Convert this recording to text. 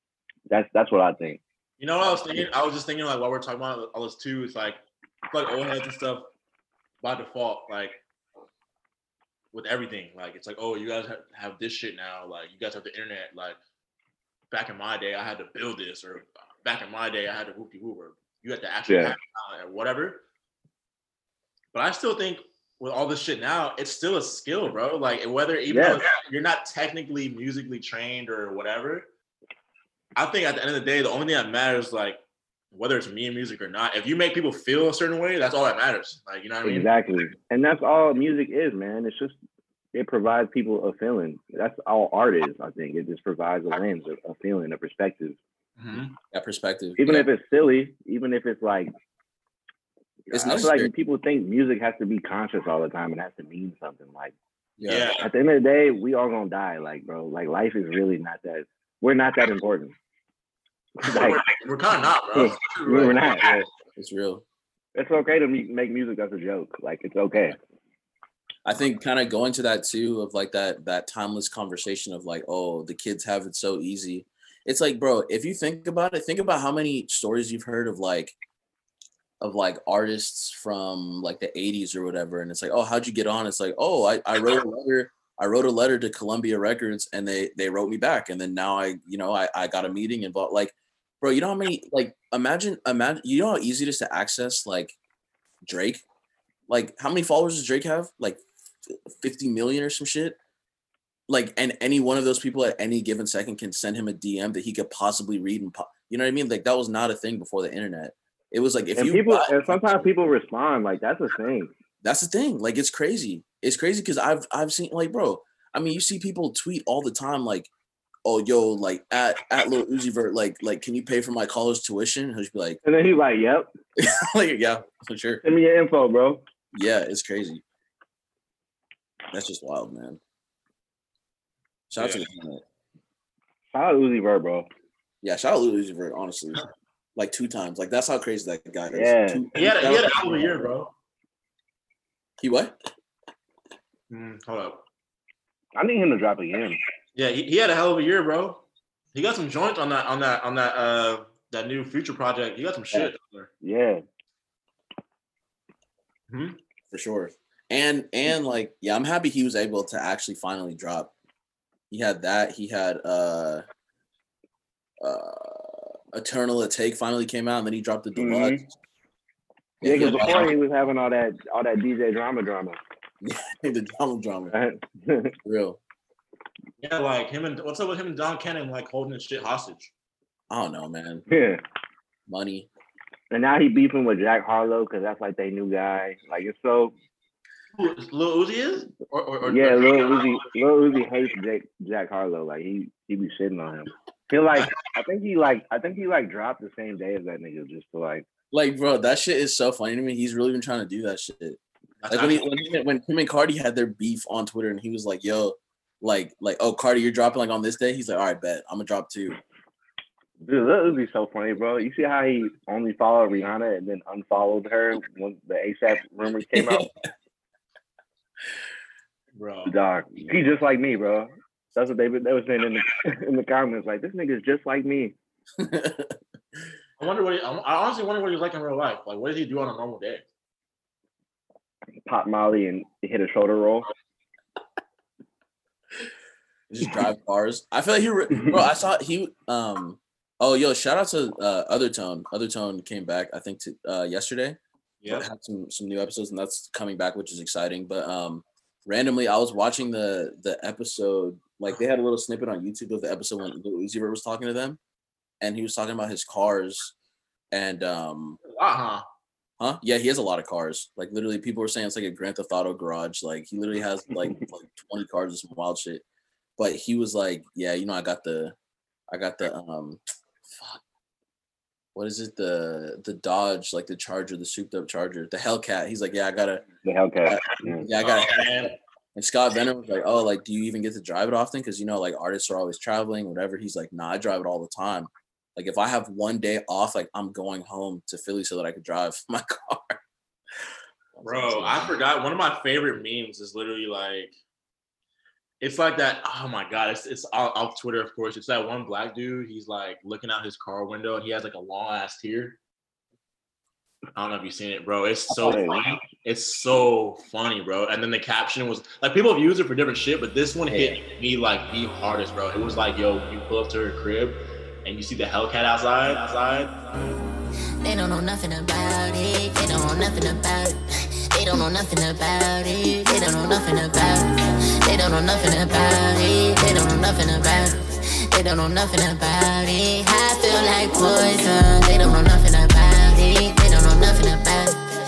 That's that's what I think. You know what I was thinking? I was just thinking like while we're talking about all this too, it's like it's like old heads and stuff by default, like with everything. Like it's like, oh, you guys have, have this shit now. Like you guys have the internet. Like back in my day, I had to build this, or uh, back in my day, I had to whoopie whoop, or you had to actually Yeah. have talent or whatever. But I still think with all this shit now, it's still a skill, bro. Like whether even Yeah. though you're not technically musically trained or whatever, I think at the end of the day, the only thing that matters, like whether it's me and music or not, if you make people feel a certain way, that's all that matters. Like you know what I mean? Exactly. And that's all music is, man. It's just it provides people a feeling. That's all art is, I think. It just provides a lens, a, a feeling, a perspective. Mm-hmm. That perspective. Even yeah. if it's silly, even if it's like It's I necessary. like people think music has to be conscious all the time and has to mean something. Like Yeah. at the end of the day, we all gonna die. Like, bro, like life is really not that we're not that important. like We're kind of not, bro. we're not. yeah. It's real. It's okay to make music as a joke. Like it's okay. I think kind of going to that too of like that that timeless conversation of like, oh, the kids have it so easy. It's like, bro, if you think about it, think about how many stories you've heard of like of like artists from like the 80s or whatever. And it's like, oh, how'd you get on? It's like, oh, I, I wrote a letter. I wrote a letter to Columbia Records and they they wrote me back. And then now I, you know, I, I got a meeting and bought like, bro, you know how many like imagine imagine you know how easy it is to access like Drake? Like how many followers does Drake have? Like 50 million or some shit. Like, and any one of those people at any given second can send him a DM that he could possibly read and, po- you know what I mean? Like, that was not a thing before the internet. It was like if and you people buy- and sometimes people respond. Like that's a thing. that's the thing. Like, it's crazy. It's crazy because I've I've seen like, bro. I mean, you see people tweet all the time, like, "Oh, yo, like at at Lil Uzi Vert, like, like, can you pay for my college tuition?" He'll just be like, And then he's like, "Yep, like, yeah, for sure. send me your info, bro." Yeah, it's crazy. That's just wild, man. Shout out to the internet. Shout out Uzi Vert, bro. Yeah, shout out Lil Uzi Vert, honestly. Like two times. Like that's how crazy that guy is. Yeah. Two- He had, a- he had a that- hell of a year, bro. He what? Mm, hold up. I need him to drop again. Yeah, he, he had a hell of a year, bro. He got some joints on that on that on that uh that new future project. He got some shit. Yeah. Hmm? For sure. And and like, yeah, I'm happy he was able to actually finally drop. He had that. He had uh uh Eternal Atake finally came out, and then he dropped the Mhm. deluxe. Yeah, because before he was having all that all that DJ drama drama. Yeah, the drama drama. Real. Yeah, like him and what's up with him and Don Cannon like holding his shit hostage. I don't know, man. yeah. Money. And now he beefing with Jack Harlow because that's like they new guy. Like it's so Who Lil Uzi is? Or, or, or yeah. or- Lil Uzi, Lil Uzi hates Jack Jack Harlow. Like he he be shitting on him. He like I think he like I think he like dropped the same day as that nigga just to like Like, bro, that shit is so funny to me. He's really been trying to do that shit. Like when he when, he, when him and Cardi had their beef on Twitter, and he was like, "Yo, like like oh Cardi, you're dropping like on this day." He's like, "All right, bet I'm gonna drop two. Dude, that would be so funny, bro. You see how he only followed Rihanna and then unfollowed her when the ASAP rumors came out? bro. Dog, he just like me, bro. That's what they they were saying in the in the comments. Like this nigga's just like me. I wonder what he, I I honestly wonder what he's like in real life. Like, what does he do on a normal day? Pop Molly and hit a shoulder roll. Just drive cars." I feel like he, re- bro. I saw he. Um. Oh, yo! Shout out to uh, Other Tone. Other Tone came back. I think to uh, yesterday. Yeah. Had some some new episodes, and that's coming back, which is exciting. But um, randomly, I was watching the the episode. Like they had a little snippet on YouTube of the episode when Lil Uzi Vert was talking to them, and he was talking about his cars, and um, Uh huh. Huh? Yeah, he has a lot of cars. Like literally, people were saying it's like a Grand Theft Auto garage. Like he literally has like like twenty cars or some wild shit. But he was like, yeah, you know, I got the, I got the um, fuck, what is it? The the Dodge, like the Charger, the souped up Charger, the Hellcat. He's like, yeah, I got a, The Hellcat. yeah, I got. Oh, a man. And Scott Vener was like, "Oh, like, do you even get to drive it often? Because you know, like, artists are always traveling, whatever." He's like, "Nah, I drive it all the time. Like, if I have one day off, like, I'm going home to Philly so that I could drive my car." Bro, I forgot. One of my favorite memes is literally like, It's like that. Oh my god! It's it's off, off Twitter, of course. It's that one black dude. He's like looking out his car window, and he has like a long ass tear. I don't know if you've seen it, bro. It's so funny. It's so funny, bro. And then the caption was like, people have used it for different shit, but this one hit me like the hardest, bro. It was like, yo, you pull up to her crib, and you see the Hellcat outside, outside. They don't know nothing about it. They don't know nothing about it. They don't know nothing about it. They don't know nothing about it. They don't know nothing about it. They don't know nothing about it. They don't know nothing about it. I feel like poison. They don't know nothing about it. They don't know nothing about it.